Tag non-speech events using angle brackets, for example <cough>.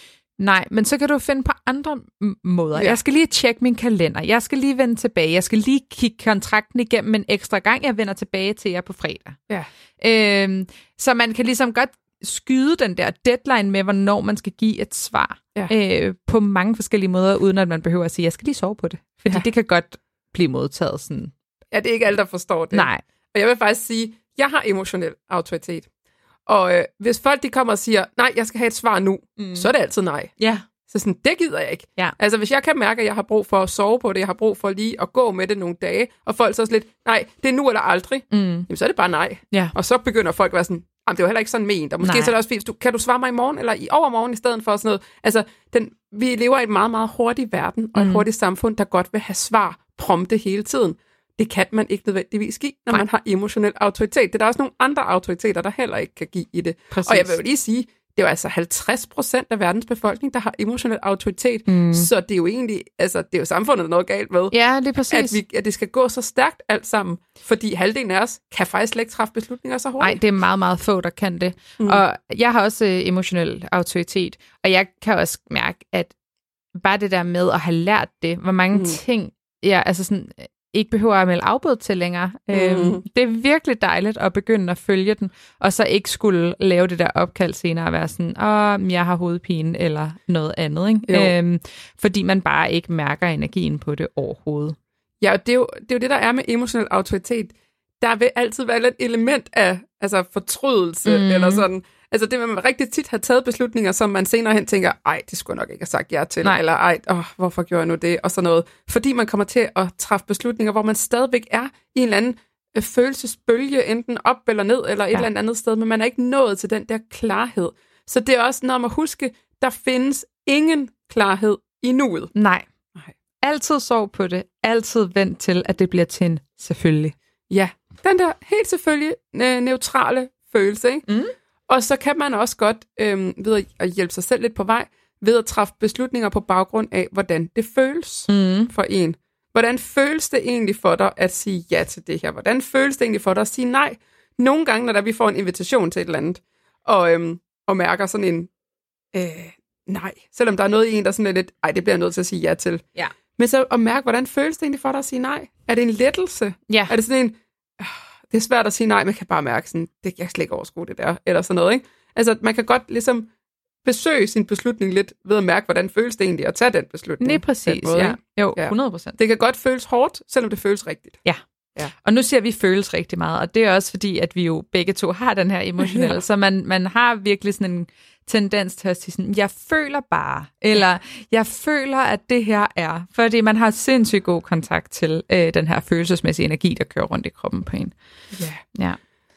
Nej, men så kan du finde på andre m- måder. Ja. Ja. Jeg skal lige tjekke min kalender. Jeg skal lige vende tilbage. Jeg skal lige kigge kontrakten igennem en ekstra gang. Jeg vender tilbage til jer på fredag. Ja. Øhm, så man kan ligesom godt skyde den der deadline med, hvornår man skal give et svar Ja. øh, på mange forskellige måder, uden at man behøver at sige, jeg skal lige sove på det. Fordi Ja. ja. det kan godt blive modtaget sådan. Ja, det er ikke alle, der forstår det. Nej, Og jeg vil faktisk sige, jeg har emotionel autoritet. Og øh, hvis folk de kommer og siger, nej, jeg skal have et svar nu, mm. Mm. så er det altid nej. ja. Så sådan, det gider jeg ikke. Ja. Altså, hvis jeg kan mærke, at jeg har brug for at sove på det, jeg har brug for lige at gå med det nogle dage, og folk så også lidt, nej, det er nu eller aldrig, Mm. jamen så er det bare nej. Ja. Og så begynder folk at være sådan, jamen det var heller ikke sådan ment, og måske Nej. så er det også fint, du, kan du svare mig i morgen eller i overmorgen i stedet for og sådan noget. Altså, den, vi lever i en meget, meget hurtig verden, og et Mm. hurtigt samfund, der godt vil have svar prompte hele tiden. Det kan man ikke nødvendigvis give, når Nej. man har emotionel autoritet. Det er der også nogle andre autoriteter, der heller ikke kan give i det. Præcis. Og jeg vil jo lige sige, det er jo altså 50 procent af verdens befolkning, der har emotionel autoritet. Mhm. Mm. Så det er jo egentlig, altså det er jo samfundet, der er noget galt med. Ja, det er præcis. At, vi, at det skal gå så stærkt alt sammen, fordi halvdelen af os kan faktisk slet ikke træffe beslutninger så hurtigt. Nej, det er meget, meget få, der kan det. Mm. Mm. Og jeg har også øh, emotionel autoritet, og jeg kan også mærke, at bare det der med at have lært det, hvor mange Mm. mm. ting jeg altså sådan, øh, ikke behøver at melde afbud til længere. Mm. Mm. Øhm, det er virkelig dejligt at begynde at følge den, og så ikke skulle lave det der opkald senere og være sådan, åh, jeg har hovedpine eller noget andet. Jo. Ikke? Øhm, fordi man bare ikke mærker energien på det overhovedet. Ja, og det er, jo, det er jo det, der er med emotionel autoritet. Der vil altid være et element af altså fortrydelse mm. Mhm. eller sådan. Altså det, vil man rigtig tit har taget beslutninger, som man senere hen tænker, ej, det skulle jeg nok ikke have sagt ja til, Nej. Nej. eller ej, åh, hvorfor gjorde jeg nu det, og sådan noget. Fordi man kommer til at træffe beslutninger, hvor man stadigvæk er i en eller anden øh, følelsesbølge, enten op eller ned, eller et Ja. eller andet andet sted, men man er ikke nået til den der klarhed. Så det er også noget om at huske, der findes ingen klarhed i nuet. Nej. Nej. Altid sov på det. Altid vent til, at det bliver til en selvfølgelig. Ja, den der helt selvfølgelig øh, neutrale følelse. Ikke? Mm. Og så kan man også godt, øh, ved at- at hjælpe sig selv lidt på vej, ved at træffe beslutninger på baggrund af, hvordan det føles Mm. for en. Hvordan føles det egentlig for dig at sige ja til det her? Hvordan føles det egentlig for dig at sige nej? Nogle gange, når der, vi får en invitation til et eller andet, og, øhm, og mærker sådan en, øh, nej, selvom der er noget i en, der sådan er lidt, ej, det bliver jeg nødt til at sige ja til. Ja. Men så at mærke, hvordan føles det egentlig for dig at sige nej? Er det en lettelse? Ja. Er det sådan en, "Ah, det er svært at sige nej, man kan bare mærke sådan, det, jeg kan slet ikke overskue det der, eller sådan noget, ikke? Altså, at man kan godt ligesom besøge sin beslutning lidt ved at mærke, hvordan føles det egentlig at tage den beslutning. Lige på den præcis, måde, ja. ikke? Jo, Ja. 100 procent. Det kan godt føles hårdt, selvom det føles rigtigt. Og nu siger vi føles rigtig meget, og det er også fordi, at vi jo begge to har den her emotionelle, <laughs> Ja. ja. så man, man har virkelig sådan en tendens til at sige sådan, jeg føler bare, eller jeg føler, at det her er, fordi man har sindssygt god kontakt til øh, den her følelsesmæssige energi, der kører rundt i kroppen på en. Ja. Ja.